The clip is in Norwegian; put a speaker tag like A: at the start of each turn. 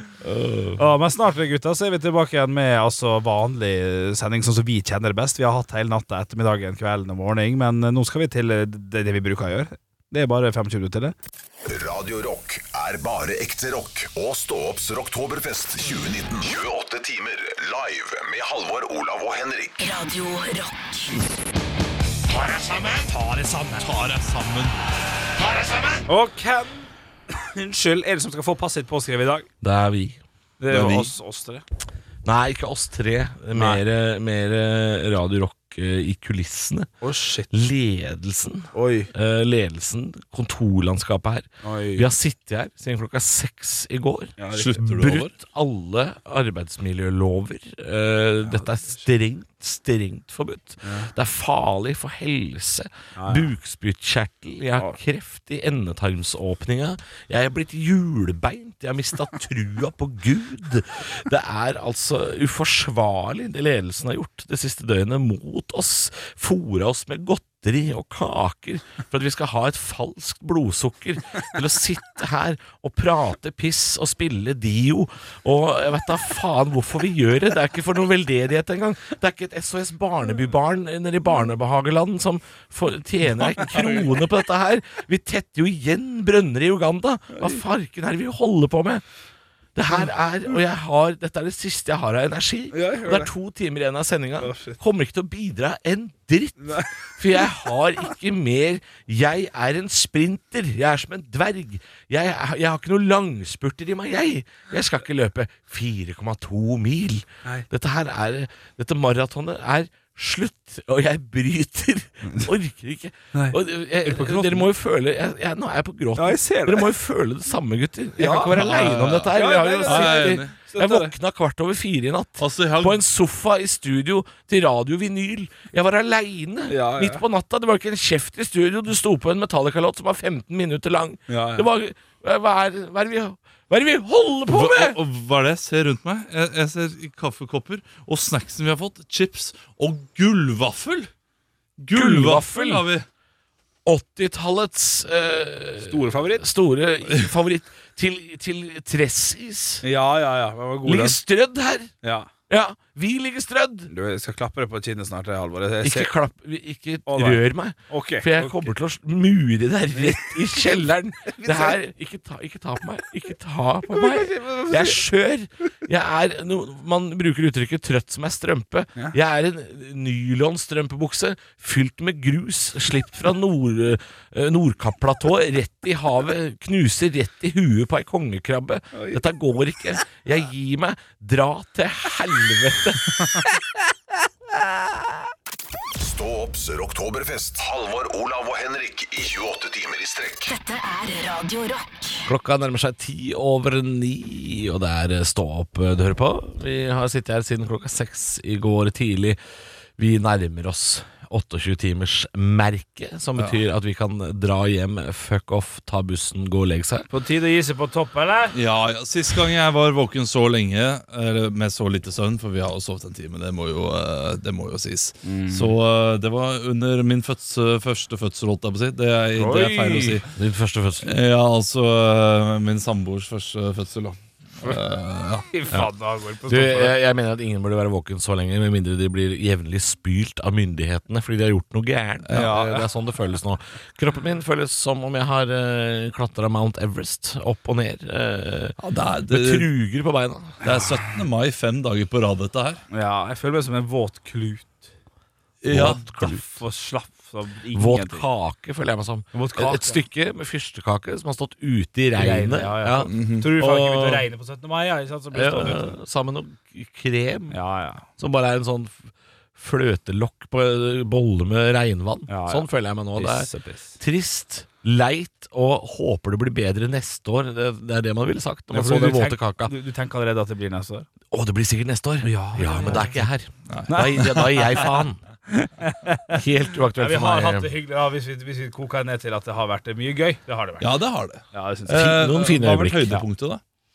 A: Ja, men snart gutta, så er vi tilbake igjen med altså, vanlig sending sånn som vi kjenner det best. Vi har hatt hele natta, ettermiddagen, kvelden og morgenen, men eh, nå skal vi til eh, det, det vi bruker å gjøre. Det er bare 25 minutter til det.
B: Radio Rock er bare ekte rock. Og stå opps rocktoberfest 2019. 28 timer live med Halvor, Olav og Henrik.
C: Radio Rock.
A: Og hvem Unnskyld, er det som skal få passet påskrevet i dag?
D: Det er vi.
A: Det er
E: vi.
A: jo oss, oss tre.
D: Nei, ikke oss tre. Mer, mer eh, Radio Rock eh, i kulissene. Ledelsen. Eh, ledelsen. Kontorlandskapet her.
A: Oi.
D: Vi har sittet her siden klokka seks i går.
A: Ja, riktig. Slutter du, Halvor?
D: Brutt alle arbeidsmiljølover. Eh, Dette er strengt, strengt forbudt. Det er farlig for helse.
F: Ja, ja.
D: Bukspyttkjertel. Jeg har kreft i endetarmsåpninga. Jeg er blitt hjulbeint. Jeg har mista trua på Gud. Det er altså uforsvarlig, det ledelsen har gjort det siste døgnet mot oss. Fora oss med godteri. Og kaker, for at vi skal ha et falskt blodsukker til å sitte her og prate piss og spille Dio. Og jeg vet da faen hvorfor vi gjør det. Det er ikke for noe veldedighet engang. Det er ikke et SOS Barnebybarn nede i barnebehageland som får, tjener ei krone på dette her. Vi tetter jo igjen brønner i Uganda. Hva farken er det vi holder på med? Det her er, og jeg har, Dette er det siste jeg har av energi.
A: hører
D: det er
A: det.
D: to timer igjen av sendinga. Kommer ikke til å bidra en dritt. For jeg har ikke mer Jeg er en sprinter. Jeg er som en dverg. Jeg, er- jeg har ikke noen langspurter i meg, jeg. Jeg skal ikke løpe 4,2 mil. Dette her er Dette maratonet er slutt, og jeg bryter. Orker ikke.
A: Nei.
D: Og jeg,
A: Er du på gråten?
D: dere må jo føle jeg, jeg, Nå er jeg på gråten. Dere må jo føle det samme, gutter. Jeg kan
A: Ja.
D: ikke være aleine om dette her.
A: Ja,
D: Vi har
A: nei,
D: jo
A: nei, nei,
D: sittet-
A: nei, nei.
D: jeg våkna kvart over fire i natt
E: Altså,
D: på en sofa i studio til Radio Vinyl. Jeg var aleine
A: Ja, ja.
D: midt på natta. Det var ikke en kjeft i studio. Du sto på en Metallica-låt som var 15 minutter lang.
E: Ja, ja.
D: Det var hva er, hva, er det vi, hva er det vi holder på med?!
E: Og, og hva er det jeg ser rundt meg? Jeg, jeg ser kaffekopper og snacksen vi har fått. Chips og gullvaffel! Gullvaffel har vi.
D: 80-tallets eh, Store favoritt. til, til tressis.
A: Ja, ja, ja. Den var god,
D: Ligger
A: den.
D: strødd her.
A: Ja.
D: Ja, vi ligger strødd.
A: Du jeg skal klappe deg på kinnet snart, jeg, Halvor. Jeg
D: Ikke
A: ser-
D: klapp Ikke
A: eh, Å, nei.
D: rør meg,
A: Ok,
D: for jeg
A: ok.
D: kommer til å sl- mure deg rett i kjelleren. Det her, ikke, ta, ikke ta på meg. Ikke ta på meg. Jeg er skjør. Jeg er no, man bruker uttrykket 'trøtt som ei strømpe'. Jeg er en nylonstrømpebukse fylt med grus, slipt fra nord, eh, Nordkapp-platået, rett i havet. Knuser rett i huet på ei kongekrabbe. Dette går ikke. Jeg gir meg. Dra til helvete.
B: Stå opps rocktoberfest. Halvor, Olav og Henrik i 28 timer i strekk.
C: Dette er Radio Rock.
D: Klokka nærmer seg ti over ni, og det er eh, stå opp eh, du hører på. Vi har sittet her siden klokka seks i går tidlig. Vi nærmer oss 28-timersmerket, som
A: Ja.
D: betyr at vi kan dra hjem, fuck off, ta bussen, gå og legge seg.
A: På tide å gi seg på topp, eller?
E: Ja, ja, Sist gang jeg var våken så lenge, eller med så lite søvn, for vi har jo sovet en time, det må jo, eh, det må jo sies.
A: Mm.
E: Så eh, det var under min føds, eh, første fødsel, holdt jeg på å si. Det er, det er feil å si.
D: Din første fødsel.
E: Ja, altså eh, min samboers første fødsel, da. Eh,
A: Fy faen, da går det på
D: Du,
A: toppen.
D: jeg, jeg mener at ingen burde være våken så lenge, med mindre de blir jevnlig spylt av myndighetene fordi de har gjort noe gærent.
E: Ja.
D: Det, det er sånn det føles nå. Kroppen min føles som om jeg har uh, klatra Mount Everest opp og ned. eh, med truger på beina.
E: Det er 17. mai, fem dager på rad, dette her.
A: Ja, jeg føler meg som en våt klut.
E: Ja.
A: Våt Daff og slaff og ingenting.
D: Våt kake, føler jeg meg som.
A: Våt
D: Et,
A: kake.
D: et stykke med fyrstekake som har stått ute i
A: Regnet,
D: regnet.
A: ja, ja. Mm-hmm. Tror du faen ikke begynte å regne på 17. mai? Ja, ikke sant? Så blir det stående.
D: Ja, sammen med noe krem som bare er en sånn f- fløtelokk på eh, bolle med regnvann.
A: ja.
D: Sånn føler jeg meg nå.
A: Piss
D: det
A: og
D: er
A: piss.
D: trist, leit og håper det blir bedre neste år. Det, det er det man ville sagt når
A: Ja,
D: man
A: fordi
D: så den
A: du
D: våte
A: tenk-
D: kaka.
A: Du, du tenker allerede at det blir neste år?
D: Å, det blir sikkert neste år. Ja, men da er ikke jeg her.
A: Nei.
D: Da, er- da er jeg faen. Helt uaktuelt
A: Ja, vi
D: for
A: har
D: meg.
A: hatt det hyggelig da, hvis, vi, hvis vi koker ned til at det har vært mye gøy. Det har det vært.
E: Ja, det har det.
A: Ja, jeg synes
E: Eh,
A: det.
E: Noen fine hva har vært øyeblikk. høydepunktet, da?